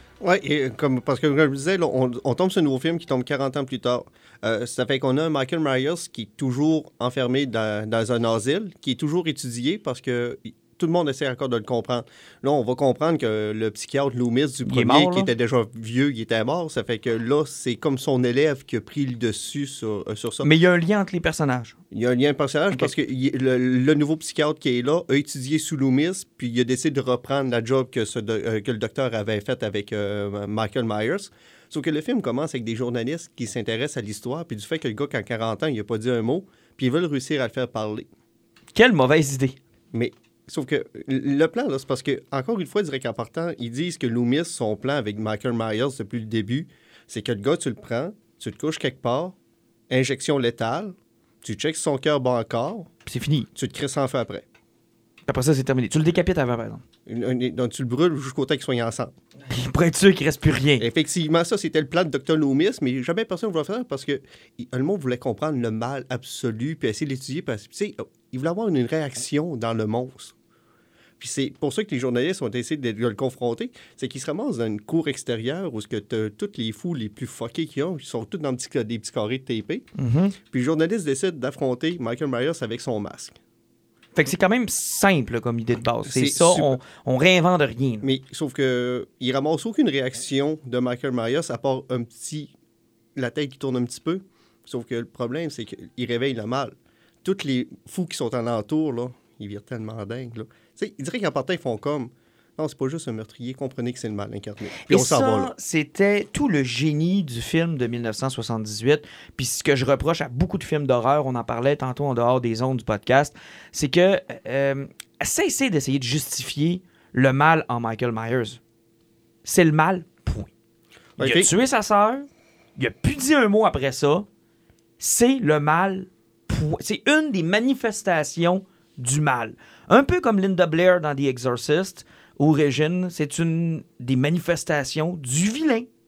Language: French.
Oui, et comme, parce que comme je disais, on, tombe sur un nouveau film qui tombe 40 ans plus tard. Euh, ça fait qu'on a Michael Myers qui est toujours enfermé dans, dans un asile, qui est toujours étudié parce que tout le monde essaie encore de le comprendre. Là, on va comprendre que le psychiatre Loomis du premier, mort, qui était déjà vieux, il était mort. Ça fait que là, c'est comme son élève qui a pris le dessus sur, euh, sur ça. Mais il y a un lien entre les personnages. Il y a un lien de personnage Ok. parce que il- le, le nouveau psychiatre qui est là a étudié sous Loomis, puis il a décidé de reprendre la job que, ce euh, que le docteur avait faite avec euh, Michael Myers. Sauf que le film commence avec des journalistes qui s'intéressent à l'histoire, puis du fait que le gars, quand 40 ans, il n'a pas dit un mot, puis ils veulent réussir à le faire parler. Quelle mauvaise idée. Mais sauf que le plan, là, c'est parce que, encore une fois, dirais qu'en partant, ils disent que Loomis, son plan avec Michael Myers depuis le début, c'est que le gars, tu le prends, tu le couches quelque part, injection létale, tu checks si son cœur bat encore, Puis c'est fini. tu te crisses en feu après. Puis après ça, c'est terminé. Tu le décapites avant, par exemple. Une- une- donc, tu le brûles jusqu'au temps qu'ils soient ensemble. Puis pour être sûr qu'il reste plus rien. Effectivement, ça, c'était le plan de Dr. Loomis, mais jamais personne ne voulait faire parce que le monde voulait comprendre le mal absolu, puis essayer de l'étudier, que, tu sais, il voulait avoir une réaction dans le monstre. Puis c'est pour ça que les journalistes ont essayé de, de le confronter, c'est qu'ils se ramassent dans une cour extérieure où ce que tous les fous les plus fuckés qu'ils ont, ils sont tous dans des petits, des petits carrés de TP. Mhm. Puis le journaliste décide d'affronter Michael Myers avec son masque. Fait que c'est quand même simple comme idée de base. C'est C'est ça, on, on réinvente rien. là. Mais sauf que il ramasse aucune réaction de Michael Myers à part un petit. la tête qui tourne un petit peu. Sauf que le problème, c'est qu'il réveille le mal. Tous les fous qui sont alentour, là, ils virent tellement dingues. Là. Sais, ils diraient qu'en partant, ils font comme. Non, c'est pas juste un meurtrier, comprenez que c'est le mal incarné. Puis Et on s'en ça, va là. c'était tout le génie du film de 1978. Puis ce que je reproche à beaucoup de films d'horreur, on en parlait tantôt en dehors des ondes du podcast, c'est que euh, cessez d'essayer de justifier le mal en Michael Myers. C'est le mal, point. Il a tué sa sœur, il a plus dit un mot après ça. C'est le mal, point. C'est une des manifestations du mal. Un peu comme Linda Blair dans The Exorcist, Origin, c'est une des manifestations du vilain.